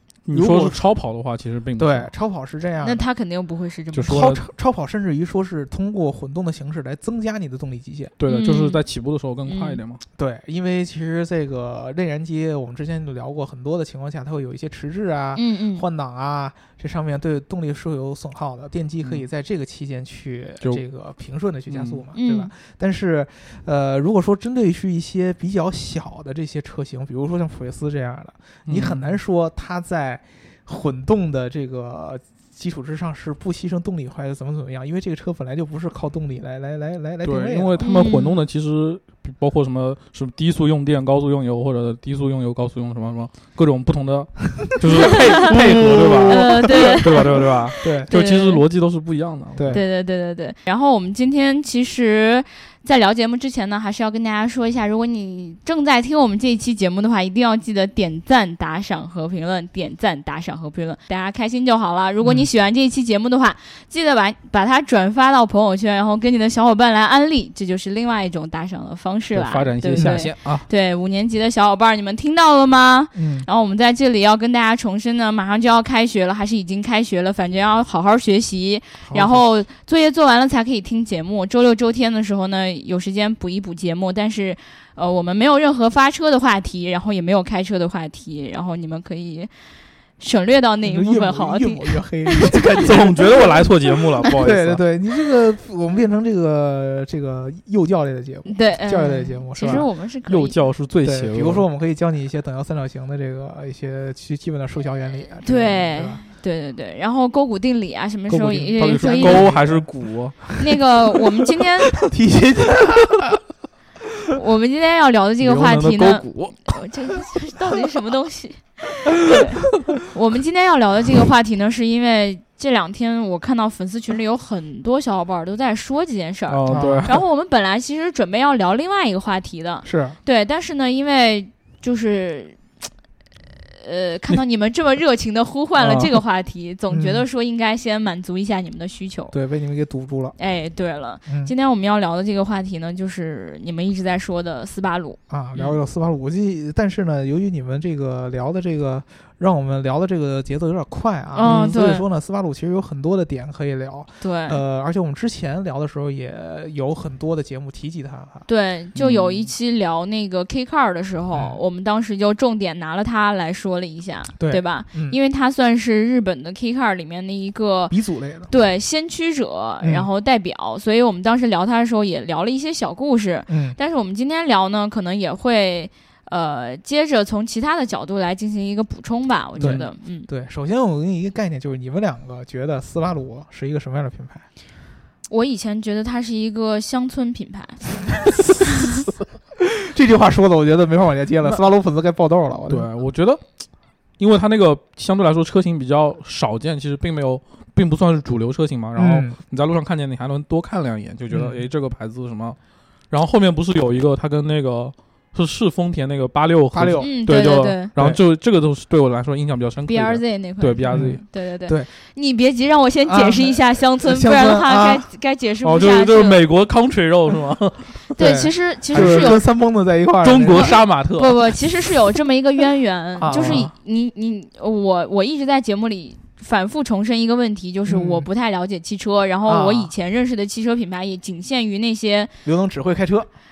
你如说果是超跑的话，其实并不对超跑是这样嗯那的，他肯定不会是这么就说超说超超跑甚至于说是通过混动的形式来增加你的动力极限。对的，嗯就是在起步的时候更快一点嘛。对，因为其实这个内燃机我们之前就聊过，很多的情况下它会有一些迟滞啊。嗯嗯，换挡啊，这上面对动力是有损耗的。电机可以在这个期间去就这个平顺的去加速嘛，嗯对吧？但是，呃，如果说针对是一些比较小的这些车型，比如说像普锐斯这样的，嗯你很难说它在混动的这个。基础之上是不牺牲动力或者怎么怎么样，因为这个车本来就不是靠动力来来来哎来来定位的对，嘛因为他们混动的其实比包括什么什么低速用电、高速用油，或者低速用油、高速用什么什么各种不同的，就是配配合，对吧？呃，对。对吧？对吧？对 吧？对就其实对逻辑都是不一样的。对对对对对对。然后我们今天其实，在聊节目之前呢，还是要跟大家说一下，如果你正在听我们这一期节目的话，一定要记得点赞、打赏和评论，点赞、打赏和评论，大家开心就好了。如果你喜欢这一期节目的嗯话，记得把把它转发到朋友圈，然后跟你的小伙伴来安利，这就是另外一种打赏的方式就啦，发展一对些不下对线啊，对五年级的小伙伴，你们听到了吗？嗯，然后我们在这里要跟大家重申呢，马上就要开学了，还是已经开学了，反正要好好学习，然后作业做完了才可以听节目。周六周天的时候呢，有时间补一补节目，但是呃，我们没有任何发车的话题，然后也没有开车的话题，然后你们可以省略到那一部分好好越听抹。越 黑。总觉得我来错节目了，不好意对思对对，啊。你这个我们变成这个这个幼教类的节目，对，教育类的节目是其吧实我们是可幼以。教是最对，邪恶的。比如说，我们可以教你一些等腰三角形的这个一些基基本的数学原理啊，之类的对对吧？对对对，然后勾股定理啊，什么勾时股候定也到底也可是以。勾还是鼓？那个，我们今天 提前我们今天要聊的这个话题呢啊勾，股， 我这个这到底是什么东西？ 对我们今天要聊的这个话题呢，是因为这两天我看到粉丝群里有很多小伙伴都在说这件事儿。哦，对，然后我们本来其实准备要聊另外一个话题的， 是，对，但是呢，因为就是。呃，看到你们这么热情的呼唤了哦这个话题，总觉得说应该先满足一下你们的需求。嗯对，被你们给堵住了。哎，对了，嗯今天我们要聊的这个话题呢，就是你们一直在说的斯巴鲁。啊，聊一聊斯巴鲁，我记，但是呢，由于你们这个聊的这个，让我们聊的这个节奏有点快啊，嗯所以对说呢，斯巴鲁其实有很多的点可以聊，对，呃，而且我们之前聊的时候也有很多的节目提及它哈。对，就有一嗯期聊那个 K Car 的时候，嗯我们当时就重点拿了它来说了一下，对吧？嗯，因为为它算是日本的 K Car 里面的一个鼻祖类的，对先驱者，嗯然后代表，所以我们当时聊它的时候也聊了一些小故事。嗯，但是我们今天聊呢，可能也会呃接着从其他的角度来进行一个补充吧，我觉对得，嗯，对，首先我给你一个概念，就是你们两个觉得斯巴鲁是一个什么样的品牌？我以前觉得它是一个乡村品牌， 这句话说的，我觉得没法往下接了。斯巴鲁粉丝该爆痘了，我觉对得，我觉得，因为它那个相对来说车型比较少见，其实并没有，并不算是主流车型嘛。然后嗯你在路上看见，你还能多看两眼，就觉得嗯诶，这个牌子什么。然后后面不是有一个它跟那个是是丰田那个八六86嗯，对对就对然后就这个都是对我来说印象比较深刻，B R 的。 Z 那款对是吧 BRZ，对对对，你别急，让我先解释一下乡村，啊不然的话乡该、村该解释哦，不就下是去就是了。美国 country 肉是吗？对，对其实其就实是是有跟三蹦子在一块儿的那中种，国杀马特。不不，其实是有这么一个渊源， 啊就是啊你你我我一直在节目里。反复重申一个问题，就是嗯我不太了解汽车，然后啊我以前认识的汽车品牌也仅限于那些，刘能只会开车，